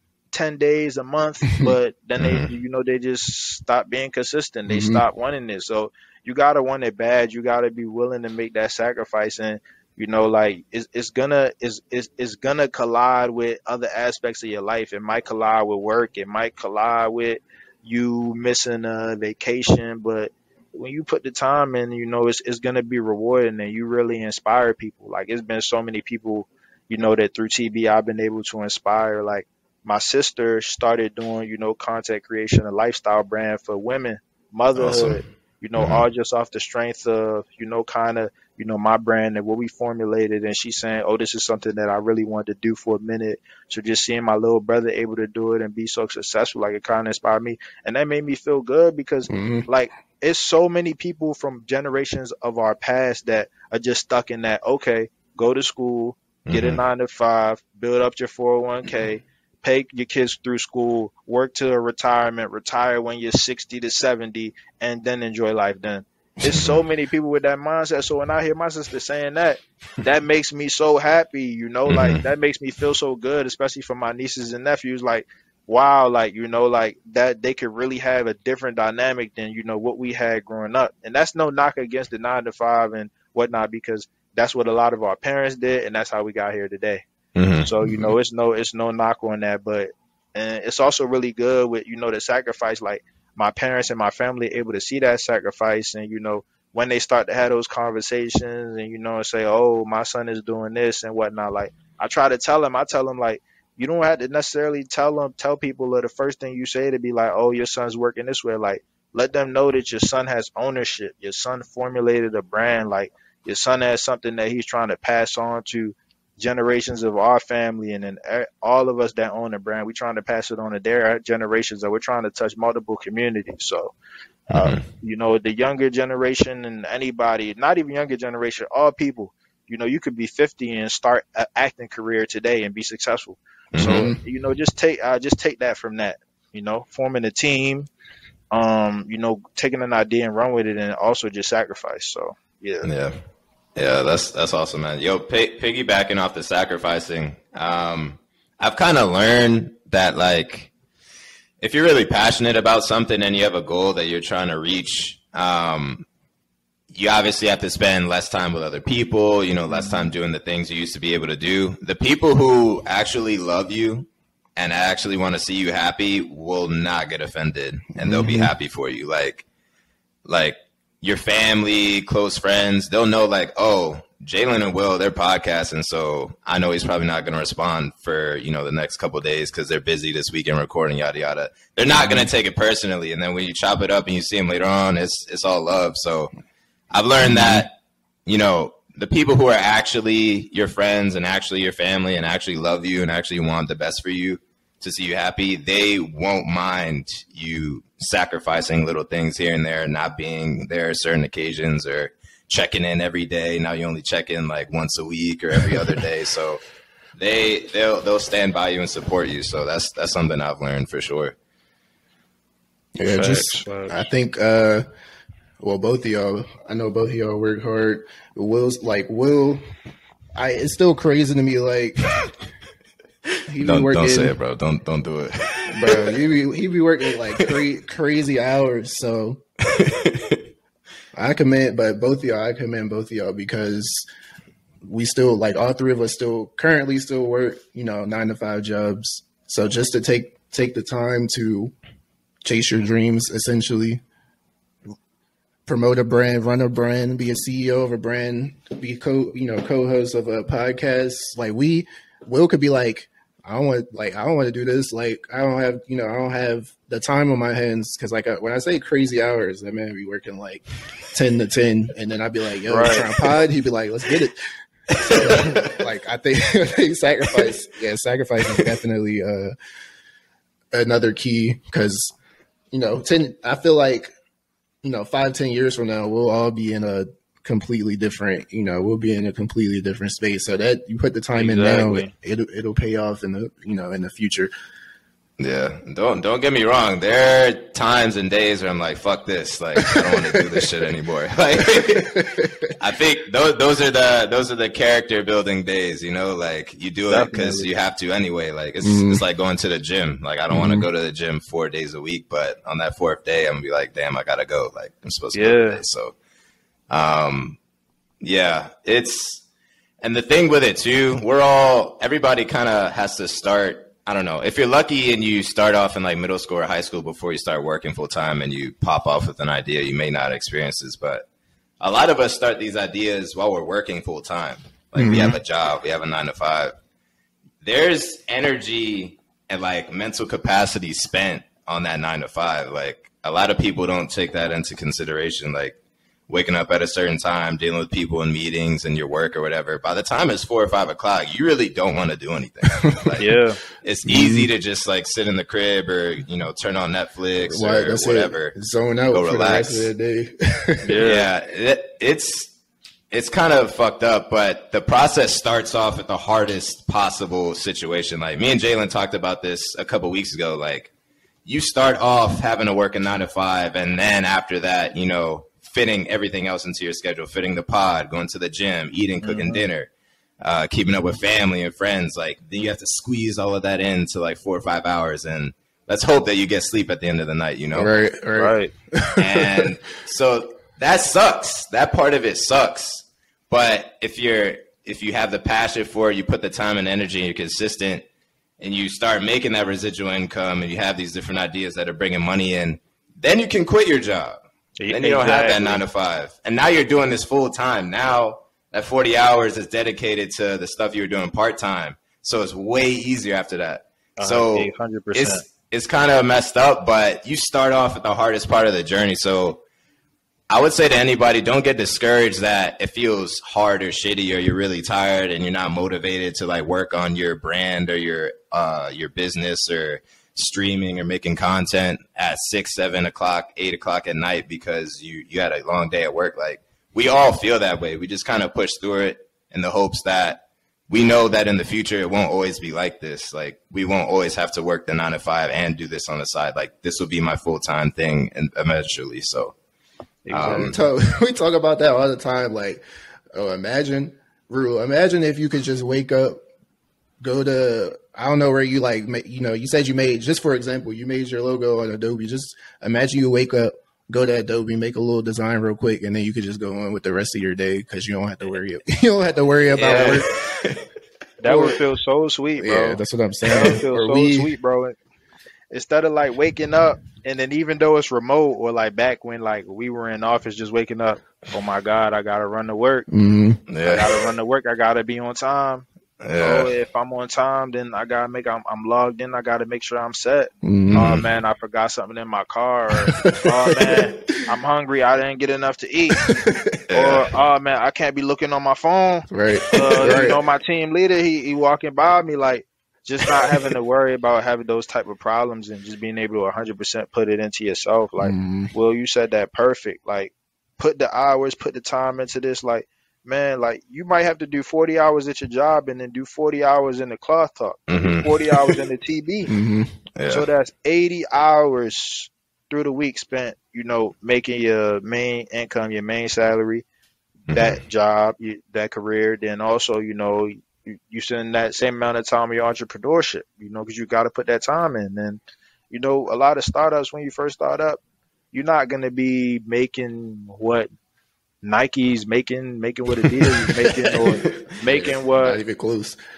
10 days a month but then they Mhm. you know they just stop being consistent they Mhm. stop wanting it so you gotta want it bad you gotta be willing to make that sacrifice and you know, like it's, it's gonna it's, it's it's gonna collide with other aspects of your life. It might collide with work. It might collide with you missing a vacation, but when you put the time in, you know, it's it's gonna be rewarding and you really inspire people. Like it's been so many people, you know, that through TB I've been able to inspire. Like my sister started doing, you know, content creation, a lifestyle brand for women, motherhood, awesome. you know, mm-hmm. all just off the strength of, you know, kind of, you know, my brand and what we formulated. And she's saying, oh, this is something that I really wanted to do for a minute. So just seeing my little brother able to do it and be so successful, like it kind of inspired me. And that made me feel good because, mm-hmm. like, it's so many people from generations of our past that are just stuck in that, okay, go to school, get mm-hmm. a nine to five, build up your 401k, mm-hmm. pay your kids through school, work to a retirement, retire when you're 60 to 70, and then enjoy life then. it's so many people with that mindset. So when I hear my sister saying that, that makes me so happy, you know, like mm-hmm. that makes me feel so good, especially for my nieces and nephews. Like, wow, like, you know, like that they could really have a different dynamic than, you know, what we had growing up. And that's no knock against the nine to five and whatnot, because that's what a lot of our parents did and that's how we got here today. Mm-hmm. So, you know, it's no it's no knock on that, but and it's also really good with, you know, the sacrifice, like my parents and my family able to see that sacrifice and, you know, when they start to have those conversations and you know and say, Oh, my son is doing this and whatnot, like I try to tell them, I tell them like you don't have to necessarily tell them tell people that the first thing you say to be like, oh, your son's working this way. Like, let them know that your son has ownership. Your son formulated a brand. Like, your son has something that he's trying to pass on to generations of our family and then all of us that own a brand. We're trying to pass it on to their generations. And we're trying to touch multiple communities. So. Uh, mm-hmm. you know, the younger generation and anybody, not even younger generation, all people, you know, you could be 50 and start an acting career today and be successful. Mm-hmm. So you know, just take uh, just take that from that. You know, forming a team, um, you know, taking an idea and run with it, and also just sacrifice. So yeah, yeah, yeah. That's that's awesome, man. Yo, p- piggybacking off the sacrificing, um, I've kind of learned that like if you're really passionate about something and you have a goal that you're trying to reach, um, you obviously have to spend less time with other people, you know, less time doing the things you used to be able to do. The people who actually love you and actually want to see you happy will not get offended and they'll mm-hmm. be happy for you. Like, like your family, close friends, they'll know like, oh, Jalen and Will, they're podcasting, so I know he's probably not going to respond for you know the next couple days because they're busy this weekend recording, yada yada. They're not going to take it personally, and then when you chop it up and you see them later on, it's it's all love. So I've learned mm-hmm. that, you know, the people who are actually your friends and actually your family and actually love you and actually want the best for you to see you happy, they won't mind you sacrificing little things here and there, not being there certain occasions or checking in every day. Now you only check in like once a week or every other day. So they they'll they'll stand by you and support you. So that's that's something I've learned for sure. Yeah, just I think uh well, both of y'all, I know both of y'all work hard. Will's like Will. I it's still crazy to me. Like he don't, working, don't say it, bro. Don't don't do it, bro. He be he be working like cra- crazy hours. So I commend, but both of y'all, I commend both of y'all because we still like all three of us still currently still work. You know, nine to five jobs. So just to take take the time to chase your dreams, essentially promote a brand, run a brand, be a CEO of a brand, be co you know co-host of a podcast. Like we, Will could be like, I don't want like I don't want to do this. Like I don't have you know I don't have the time on my hands because like when I say crazy hours, that man be working like ten to ten, and then I'd be like, yo, right. trying pod. He'd be like, let's get it. So, like I think, I think sacrifice, yeah, sacrifice is definitely uh, another key because you know ten. I feel like you know, five, ten years from now, we'll all be in a completely different, you know, we'll be in a completely different space. So that you put the time exactly. in now, it'll it'll pay off in the you know in the future. Yeah, don't don't get me wrong. There are times and days where I'm like, "Fuck this!" Like, I don't want to do this shit anymore. Like, I think those those are the those are the character building days. You know, like you do it because you have to anyway. Like it's mm-hmm. it's like going to the gym. Like I don't mm-hmm. want to go to the gym four days a week, but on that fourth day, I'm gonna be like, "Damn, I gotta go." Like I'm supposed to yeah. go today. So, um, yeah, it's And the thing with it too, we're all everybody kind of has to start. I don't know if you're lucky and you start off in like middle school or high school before you start working full time and you pop off with an idea, you may not experience this, but a lot of us start these ideas while we're working full time. Like mm-hmm. we have a job, we have a nine to five. There's energy and like mental capacity spent on that nine to five. Like a lot of people don't take that into consideration. Like waking up at a certain time, dealing with people in meetings and your work or whatever. By the time it's four or five o'clock, you really don't want to do anything. Like, yeah, it's easy to just like sit in the crib or you know turn on Netflix or whatever, it. zone out, go relax. yeah, yeah it, it's it's kind of fucked up, but the process starts off at the hardest possible situation. Like me and Jalen talked about this a couple weeks ago. Like you start off having to work a nine to five, and then after that, you know, fitting everything else into your schedule, fitting the pod, going to the gym, eating, cooking mm-hmm. dinner, uh, keeping up with family and friends. Like then you have to squeeze all of that into like four or five hours, and let's hope that you get sleep at the end of the night. You know, right, right. right. and so that sucks. That part of it sucks. But if you're if you have the passion for it, you put the time and energy, and you're consistent, and you start making that residual income, and you have these different ideas that are bringing money in, then you can quit your job. Then you don't have that nine to five, and now you're doing this full time. Now that 40 hours is dedicated to the stuff you were doing part time, so it's way easier after that. Uh, so 100%. it's it's kind of messed up, but you start off at the hardest part of the journey. So I would say to anybody, don't get discouraged that it feels hard or shitty or you're really tired and you're not motivated to like work on your brand or your uh your business or streaming or making content at six, seven o'clock, eight o'clock at night because you you had a long day at work. Like we all feel that way. We just kind of push through it in the hopes that we know that in the future it won't always be like this. Like we won't always have to work the nine to five and do this on the side. Like this will be my full time thing and eventually. So um, we, talk, we talk about that all the time. Like, oh, imagine, Ru, imagine if you could just wake up, go to, I don't know where you like, you know, you said you made, just for example, you made your logo on Adobe. Just imagine you wake up, go to Adobe, make a little design real quick, and then you could just go on with the rest of your day because you don't have to worry. You don't have to worry about yeah. work. that would feel so sweet, bro. Yeah, that's what I'm saying. That would feel or so we, sweet, bro. Instead of like waking up and then even though it's remote or like back when like we were in office just waking up, oh my god, I gotta run to work. Mm-hmm. Yeah. I gotta run to work. I gotta be on time. Yeah. So if I'm on time, then I gotta make I'm, I'm logged in. I gotta make sure I'm set. Mm-hmm. Oh man, I forgot something in my car. Or, oh man, I'm hungry. I didn't get enough to eat. yeah. Or oh man, I can't be looking on my phone. Right. Uh, right. You know, my team leader, he he walking by me like just not having to worry about having those type of problems and just being able to 100% put it into yourself like mm. well you said that perfect like put the hours put the time into this like man like you might have to do 40 hours at your job and then do 40 hours in the cloth talk mm-hmm. 40 hours in the tb mm-hmm. yeah. so that's 80 hours through the week spent you know making your main income your main salary mm-hmm. that job that career then also you know you, you spend that same amount of time in your entrepreneurship, you know, because you got to put that time in. And, you know, a lot of startups, when you first start up, you're not going to be making what Nike's making, making what Adidas is making, or making what not even close.